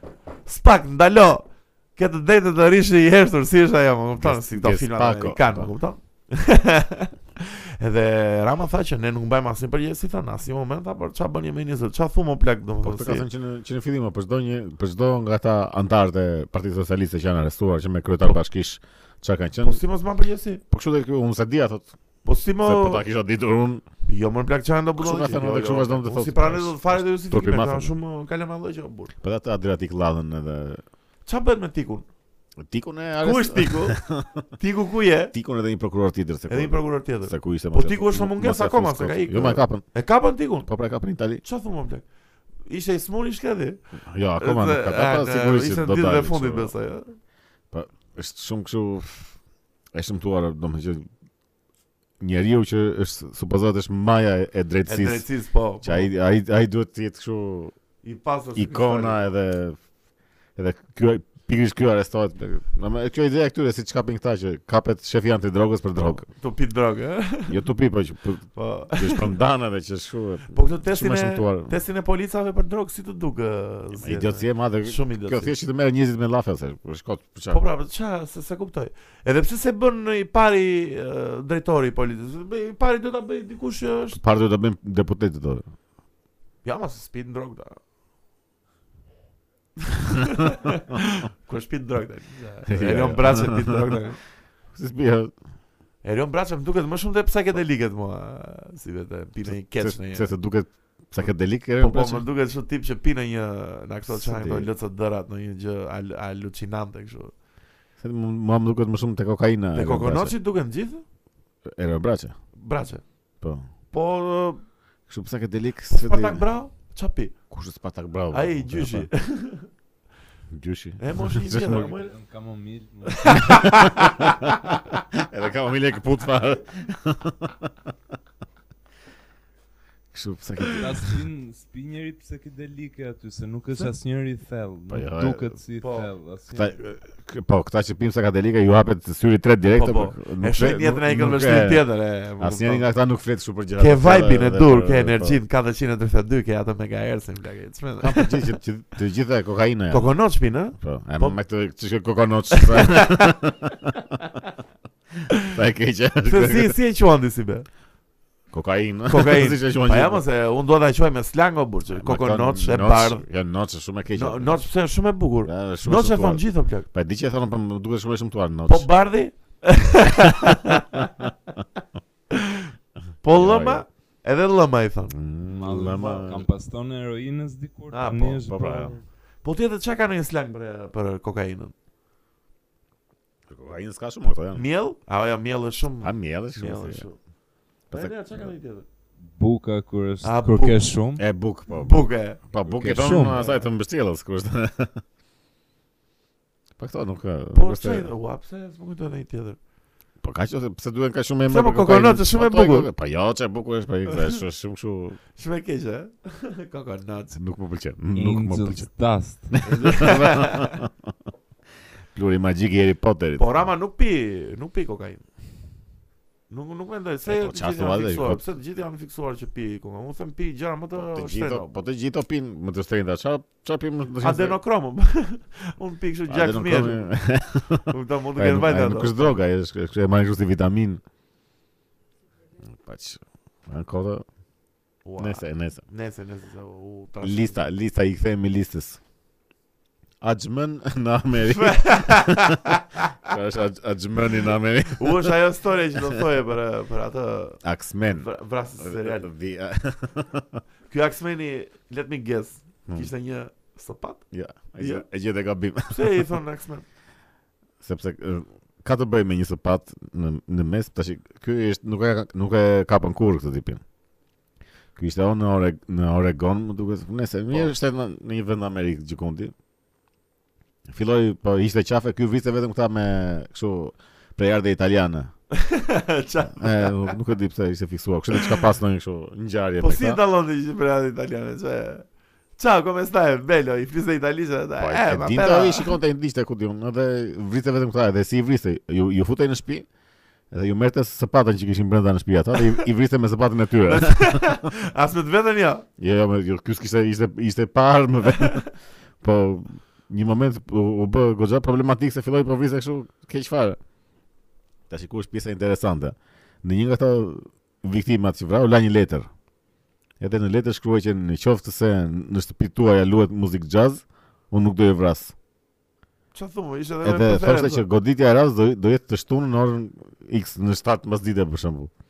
Spak ndalo. Ke të drejtë të rish i heshtur si është ajo, më kupton, Ges- si këto filma Gestapo. amerikan, më kupton? Edhe Rama tha që ne nuk mbajmë asnjë përgjegjësi tha, në asnjë moment apo ç'a bën jemi nisë, ç'a thu më plak Po domethënë. të ka si- thënë që në që në fillim për çdo një për çdo nga ata antarët e Partisë Socialiste që janë arrestuar që me kryetar bashkish çka kanë Po qenë. si mos mbajmë përgjegjësi? Po kështu dhe kjo unë sa dia thot, Po si se po ta më kisha ditur unë. Jo më plak çan do budon. Kështu ka thënë, edhe kështu vazhdon të thotë. jo, Si pranë do të fare do Turpi justifikime, mafia. ka shumë kalamallë që burr. Po ata Adriatik ladhën edhe Qa bën me tikun? tikun e Ku është tiku? tiku ku je? Tikun edhe një prokuror tjetër se ku. Edhe një prokuror tjetër. se ku ishte. Po mos e- tiku është në mungesë mos e akoma, fus se ka kot. ikë. Jo, ma e kapën. E kapën tikun. Po pra e kapën në Itali. Qa thumë blek? Ishe i smur i shkredi? Jo, akoma nuk ka kapën, sigurisht Ishe do në ditë dalë dhe fundit kështu. besoj. e? është shumë kështu e shëmtuar, domethënë që njeriu që është supozohet është maja e- e E drejtësisë, drejtësis po. që ai ai ai duhet të jetë kështu I pasur si ikona edhe edhe ky pikërisht ky arrestohet. Do më kjo ide e këtyre si çkapin këta që kapet shefi i antidrogës për drogë. kristali. Tu pit drogë, e? Jo tupi po që për- Po. që është pëndana dhe që është kështu. Po këtë testin Shumë e e shëmtuar. testin e policave për drogë si të duk? zjedhë? Idiotësi e madhe. Shumë Kjo idiotësi. thjesht që të merr njerëzit me llafe se është kot për Po çfarë. pra, po ç'a se se kuptoj. Edhe pse se bën i pari e, drejtori i policës, i pari do ta bëj dikush që është Parë do ta bëjmë deputetit do. Ja, ma se spit në drogë da Kër shpit në drogë da Erion Braçe pit Pra, në drogë da Si s'bija, Erion Braçe më duket më shumë dhe psychedeliket mua Si vetë, pine një keq në se- se një të duket psikedelik e Po po Braçe. më duket shumë tip që pine një Në këto Si çajnë do di. lëtë dërat Në një gjë al alucinante kështu Se mu mua më duket më shumë te kokaina. Dhe kokonoci duken gjithë Era braçe. Braçe Po. Po Kështu pse ke delik e, Spartak Brau Qa pi Kush është Spartak Bravo? Ai gjyshi Gjyshi. E mosh një Zështë tjetër po. nuk- mo i- pra, Kam kamomil. Edhe ka familje e kaput fare. Kështu pse ke Ta spin spinjeri psikedelike aty se nuk është asnjëri i thellë. Po nuk jo, e- duket si i po, thellë. Këta, asnjë- k- po, këta që pimë sakadelika ju hapet syri tret direkt Po, po. apo- E nuk- shojnë jetën e nuk- ikën nuk vështirë e- tjetër e po, më Asnjëri kupton. nga këta nuk flet kështu për gjëra. Ke të tjera vibe-in e dhe dur, për- ke po. energjin 432, ke atë megahertzin, bla, ke çmend. Kam për gjithë që që- të gjitha e kokaina. janë. Kokonoç pin, ë? Po, e Po- me këtë që shkë kokonoç. Sa sa e keqe. Se si si e quan ti si be? Kokainë. Kokainë. si që e quan Pa ja gjithë. mos e unë dua ta quaj me slang o burçë. Ma Kokonoç kanë e bardh. noç, Janë noç shumë e keqe. é No- Noç pse është shumë e bukur. Ja, shumë Noç e shëmtuar. thon gjithë o plak. Po e di që e thonë, po më duket shumë e shëmtuar noç. Po bardhi? Po Jo, lëma? jo. Edhe lëma i thon. Mm, Mallë, lama. po, Kam paston heroinës dikur. A, tani po, është po, pra, bërë- Po tjetër çka ka në një slang për për kokainën? Kokainë s'ka shumë këto janë. Miell? A jo, miell është A shumë. mjellë shumë. Miell është si. shumë. Po Pastaj- ja, çka ka në tjetër? Buka kur A, është kur buk- ke shumë. E buk po. Buke. Po buk Ke i thon shumë. asaj të mbështjellës kur është. Po këto nuk ka. Po nuk është- çfarë? Ua, pse s'më kujtohet ndonjë tjetër? Po ka që pse duhen ka shumë Pse emër. po për kokainë? kokonot është shumë e Po, to bukur. koko- Po jo, çe bukur është po ikse, është shumë kështu Shumë e keq, ë? Kokonat. nuk më pëlqen. Nuk më Angel's pëlqen. Dust. Pluri magjik i Harry Potterit. Po Rama nuk pi, nuk pi kokainë. Nuk nuk mendoj se E, po, të çfarë gjithë thua, janë dhe, fiksuar, po- pse të gjithë janë fiksuar që pi kokainë. Unë them pi gjëra më të të gjithë, shtrejta. po të gjithë pin më të shtrenjta. Ç'a ç'a pim më të shtrenjta? Adenokrom. Unë pi kështu gjak mirë. Kupton, mund të Po, Ai ketë nuk- vajtë ai Nuk ato. është droga, ai është është e marrë kështu si vitamin. Paç. Në kodë, Ua, nëse, nëse. Nese, nese. se- u, tash- Lista, lista i kthehemi listës. Ajmen në Amerikë. Ka është a- a gjmëni në Ameri. U është ajo story që do thoje për për atë Axmen. vra- vrasje serial. Di- a- Ky Axmeni, let me guess, Hmm. kishte një sopat? Ja, e Ja. gjë- e gjithë e gabim. Pse i thon Axmen? Sepse e, ka të bëj me një sëpat në në mes, tash ky është nuk e nuk e kapën kurrë këtë tipin. Ky ishte on në Ore, në Oregon, më duket, nëse mirë ishte në në një vend në Amerikë gjikundi. Filloi po ishte qafe, ky viste vetëm këta me kështu prejardhe italiane. Ça? E, nuk, nuk e di pse ishte fiksuar. Kështu diçka pas ndonjë kështu ngjarje Po me si e këta. dallon ti që për italiane? Çe. Ciao, come stai? Bello, i fliste italisht ata. Po e Eh, ma din però- ai shikonte ndishte ku diun, edhe vriste vetëm këta, edhe si i vriste, ju ju futej në shtëpi. Edhe ju merrte sapatën që kishin brenda në shtëpi ata, dhe i- i vriste me sapatën e tyre. As me të vetën jo. Jo, jo, me, jo, ky s'kishte ishte ishte parë më vetë. po një moment u, u bë goxha problematik se filloi po vriste kështu keq fare. Tash ku është pjesa interesante. Në një nga ato viktimat që vrau la një letër. Edhe në letër shkruaj që në qoftë se në shtëpi tuaja luhet muzikë jazz, unë nuk do e vras. Çfarë thumë, ishte edhe po. Edhe me thoshte preferencë. që goditja e rast do, do jetë të shtunë në orën X në 7 mësdite për shembull.